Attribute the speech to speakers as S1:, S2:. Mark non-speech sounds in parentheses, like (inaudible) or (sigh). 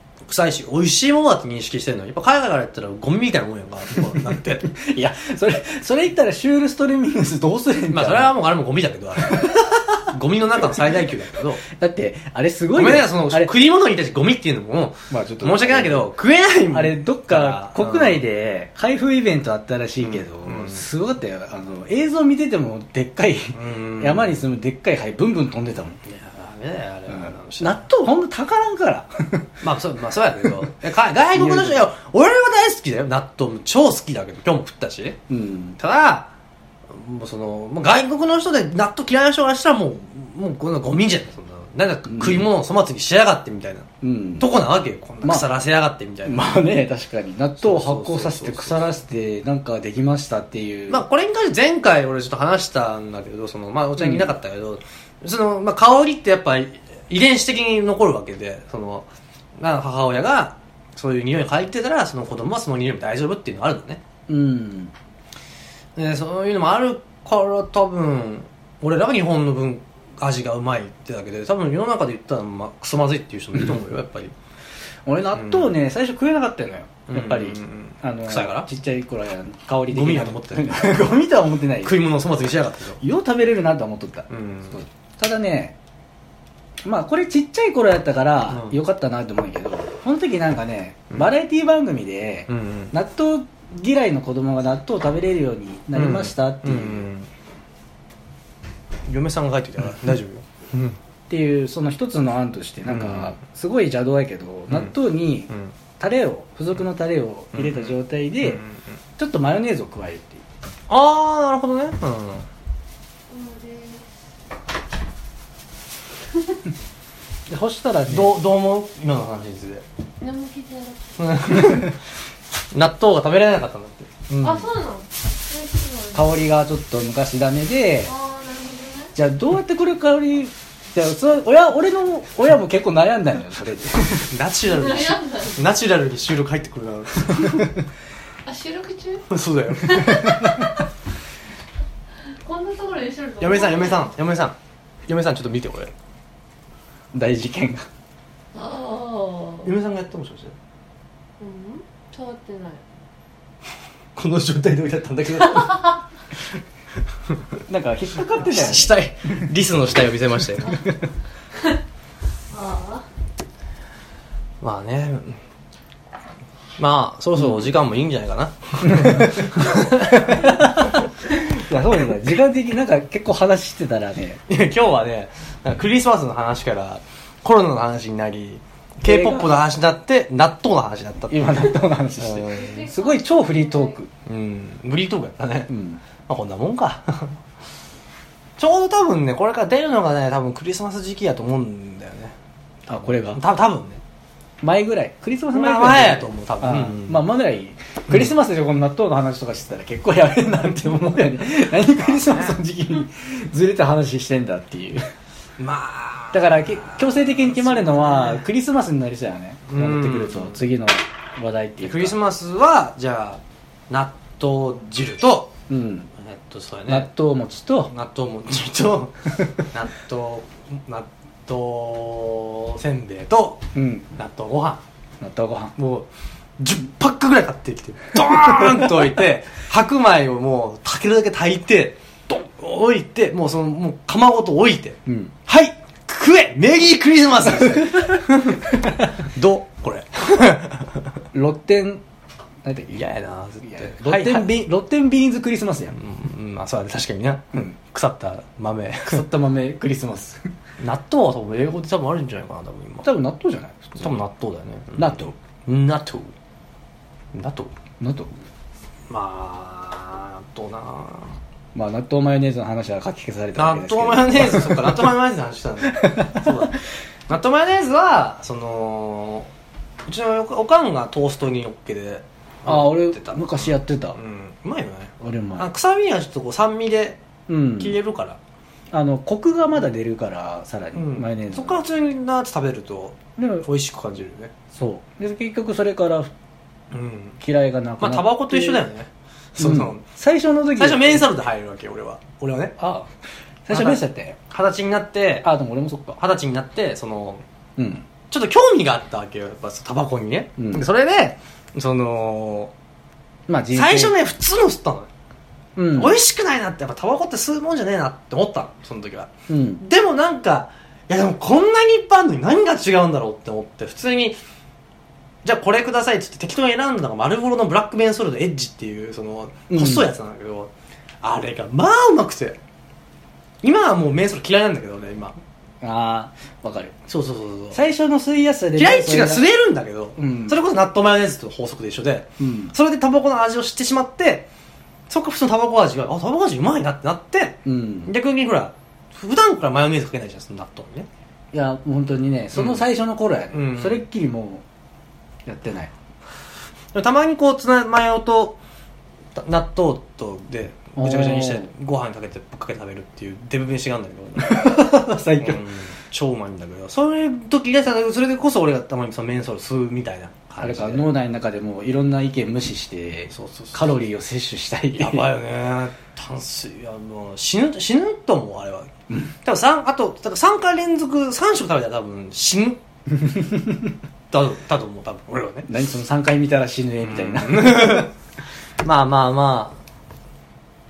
S1: 臭いし美味しいものだって認識してるのにやっぱ海外からやったらゴミみたいなもんやん (laughs) かなんて
S2: いやそれそれ言ったらシュールストリーミングスどうするんだ、
S1: まあそれはもうあれもゴミだけどあれ (laughs) ゴミの中の最大級だけ (laughs) ど
S2: だってあれすご
S1: ご
S2: い
S1: め
S2: よ
S1: んねその
S2: あれ
S1: 食い物に対してゴミっていうのも
S2: まあちょっ
S1: 申し訳ないけど食えないもん
S2: あれどっか
S1: うん
S2: 国内で開封イベントあったらしいけど、
S1: うんうん
S2: すごかったよあの映像見ててもでっかい、
S1: うん
S2: 山に住むでっかい灰ブンブン飛んでたもん、
S1: いやダメだよあれは、あの人
S2: 納豆ほんとたからん
S1: (laughs)
S2: から
S1: まあそうまあそうやけ
S2: (laughs)
S1: どいやか外国の人いや俺は大好きだよ納豆超好きだけど今日も食ったし
S2: うん
S1: ただもうそのもう外国の人で納豆嫌いな人からしたらもうもうこんなゴミじゃんそんななんか
S2: うん
S1: 食い物を粗末にしやがってみたいな、
S2: うん
S1: とこなわけよこん
S2: ま
S1: な
S2: あ
S1: 腐らせやがってみたいな、まあ
S2: まあね確かに納豆を発酵さ
S1: そうそう
S2: せ
S1: そうそ
S2: て
S1: う
S2: 腐らせてなんかできましたっていう
S1: これに関して前回俺ちょっと話したんだけどその、まあ、お茶にいなかったけど、そのまあ、香りってやっぱ遺伝子的に残るわけでその、まあ、母親がそういう匂いを嗅いでたらその子供はその匂いも大丈夫っていうのがあるのね
S2: うん
S1: でそういうのもあるから多分俺らが日本の分味がうまいってだけで多分世の中で言ったら、まあ、クソまずいっていう人もいると思うよやっぱり
S2: 俺納豆ね、最初食えなかったのよやっぱり、
S1: うんうんうん
S2: あの
S1: 臭いから
S2: ちっちゃい頃は香りで
S1: ゴミやと思ってたよ
S2: (laughs) ゴミとは思ってないよ
S1: 食い物を粗末にしやがってと
S2: よう食べれるなとは思っとった、
S1: うん
S2: そうただねまあこれちっちゃい頃やったから
S1: うん
S2: よかったなと思うんやけど、この時なんかねバラエティ番組で、
S1: うんうん
S2: 納豆嫌いの子供が納豆を食べれるようになりましたっていう、
S1: んうん嫁さんが入ってきたから大丈夫よ、うん
S2: っていうその一つの案としてなん
S1: うん
S2: かすごい邪道やけど、納豆にタレを付属のタレを入れた状態
S1: うんう
S2: で、
S1: んうん
S2: ちょっとマヨネーズを加えるっていう
S1: ああなるほどねうん
S2: でそしたら、ね、
S1: どうどう思う今の話について (laughs)
S3: 何も聞いてなかっ
S1: 納豆が食べられなかったんだって
S2: うん
S3: た。あ、そうなの。えそうなの
S2: 香りがちょっと昔ダメで
S3: あー、なる
S2: じゃあどうやってこれ香りじゃあそれ親俺の親も結構悩んだのよそれで
S1: ナチュラ
S3: ほど
S1: ル
S3: ね。
S1: に
S3: 悩んだの。
S1: ナチュラルに収録入ってくるな
S3: あ、収録中。
S1: (laughs) そうだよ
S3: こんなところで収録。
S1: 嫁さん嫁さん嫁さん嫁さんちょっと見てこれ
S2: 大事件が
S3: ああ。うん。
S1: 嫁さんがやったもしかして
S3: 触ってない。
S1: この状態で置いてあったんだ (laughs) けど
S2: なんか引っかかってたよね
S1: 死体リスの死体を見せましたよ
S3: あ
S1: (laughs) まあねまあそろそろお時間もいいんじゃないかな、
S2: いやそうなんだ時間的になんか結構話してたらね
S1: いや (laughs) 今日はねなんかクリスマスの話からコロナの話になり k p o p の話になって納豆の話になったっていう
S2: 今納豆の話し
S1: う
S2: て
S3: ん
S2: すごい超フリートーク、
S1: うん無理トークやったね、
S2: う
S1: ま
S2: ん、
S1: あこんなもんか (laughs) ちょうど多分ねこれから出るのがね多分クリスマス時期やと思うんだよね
S2: あこれが
S1: た多分ね
S2: 前ぐらいクリスマス前ぐらい、
S1: まあ前やと思う多分
S2: あ
S1: うん
S2: まあ前ぐらいクリスマスでこの納豆の話とかしてたら結構やべえなって思うよね何クリスマスの時期にずれた話してんだっていう
S1: まあ
S2: だからけ強制的に決まるのはクリスマスになりそうやね
S1: うん
S2: なってくると次の話題っていうか
S1: クリスマスはじゃあ納豆汁と、
S2: うん
S1: ええっとそうや
S2: 納
S1: ね
S2: 豆餅と
S1: 納豆餅 (laughs) と納豆納豆せんべいと
S2: うん
S1: 納豆ご飯
S2: 納豆ご飯
S1: もう10パックぐらい買ってきてドーンと置い (laughs) て白米をもう炊けるだけ炊いてドン置いてもうそのもう釜ごと置いて
S2: うん
S1: はい食えメリークリスマ (laughs) スどうこれ
S2: ロッテン何だっけ
S1: 嫌やな絶
S2: い
S1: 対
S2: やロッテンビ
S1: はいはい
S2: ロッテンビーンズクリスマスやん
S1: うんうんまあそうだね確かにな、 (laughs)
S2: うん
S1: 腐った豆
S2: 腐った豆クリスマス
S1: 納豆は多分英語で多分あるんじゃないかな多分今
S2: 多分納豆じゃない
S1: 多分納豆だよね
S2: 納豆
S1: うん納豆納豆
S2: 納豆
S1: まあ納豆な
S2: まあ納豆マヨネーズの話は書き消されたわ
S1: 納
S2: けですけど
S1: 豆マヨネーズそっか納豆マヨネーズの話したん
S2: (laughs)
S1: だそうだ納豆マヨネーズはそのうちのおかおかんがトーストにのっけで
S2: ああ俺
S1: やってた
S2: 昔やってた
S1: うんうまいよね
S2: 俺も
S1: あ臭みがちょっとこう酸味で
S2: うん
S1: 消えるから、
S2: あのコクがまだ出るからさらに
S1: うん
S2: マヨネーズ
S1: そっから普通になって食べると
S2: でも
S1: 美味しく感じるよね
S2: そうで結局それから
S1: うん
S2: 嫌いがなく
S1: ま
S2: な
S1: あ
S2: って
S1: タバコと一緒だよね、その
S2: うん最初の時
S1: 最初メンサルで入るわけよ俺は俺はね
S2: あ最初メンサだったよ
S1: 二十歳になって
S2: あでも俺もそっか
S1: 二十歳になってその
S2: うん
S1: ちょっと興味があったわけよやっぱタバコにね、
S2: うん
S1: それでその
S2: まあ人生
S1: 最初ね普通の吸ったのよ、
S2: うん
S1: 美味しくないなってやっぱタバコって吸うもんじゃねえなって思ったのその時は
S2: うん
S1: でもなんかいやでもこんなにいっぱいあるのに何が違うんだろうって思って普通にじゃあこれくださいって言って適当に選んだのが丸ボロのブラックベンソールのエッジっていうその
S2: うん
S1: 細いやつなんだけど、あれがまあうまくて今はもうメンソール嫌いなんだけどね今
S2: ああわかる
S1: そうそうそうそう
S2: 最初の吸いやすさで
S1: 嫌い値が
S2: そ
S1: す
S2: れ
S1: れるんだけど、
S2: うん
S1: それこそ納豆マヨネーズと法則で一緒で
S2: うん
S1: それでタバコの味を知ってしまってそっから普通のタバコ味があタバコ味うまいなってなって
S2: うん
S1: 逆にほら普段からマヨネーズかけないじゃんその納豆にね
S2: いや本当にねその最初の頃やね、
S1: うん
S2: それっきりもうやってない
S1: でもたまにこうツナマヨとた納豆とでぐちゃぐちゃにしてご飯にかけてぶっかけて食べるっていうデブ飯があるん
S2: (laughs)
S1: だけ
S2: 最
S1: ど、うん超うまいんだけどそういう時でそれでこそ俺がたまにそのメンソール吸うみたいな
S2: あ
S1: 感
S2: れ
S1: じで
S2: か脳内の中でもういろんな意見無視して
S1: そうそうそう
S2: カロリーを摂取したい
S1: やばいよね炭水あの死ぬ死ぬと思うあれは、多分三あと多分3回連続3食食べたら多分死 (laughs) ぬだだと思う多分俺はね
S2: (laughs) 何その3回見たら死ぬねみたいな、
S1: まあまあまあ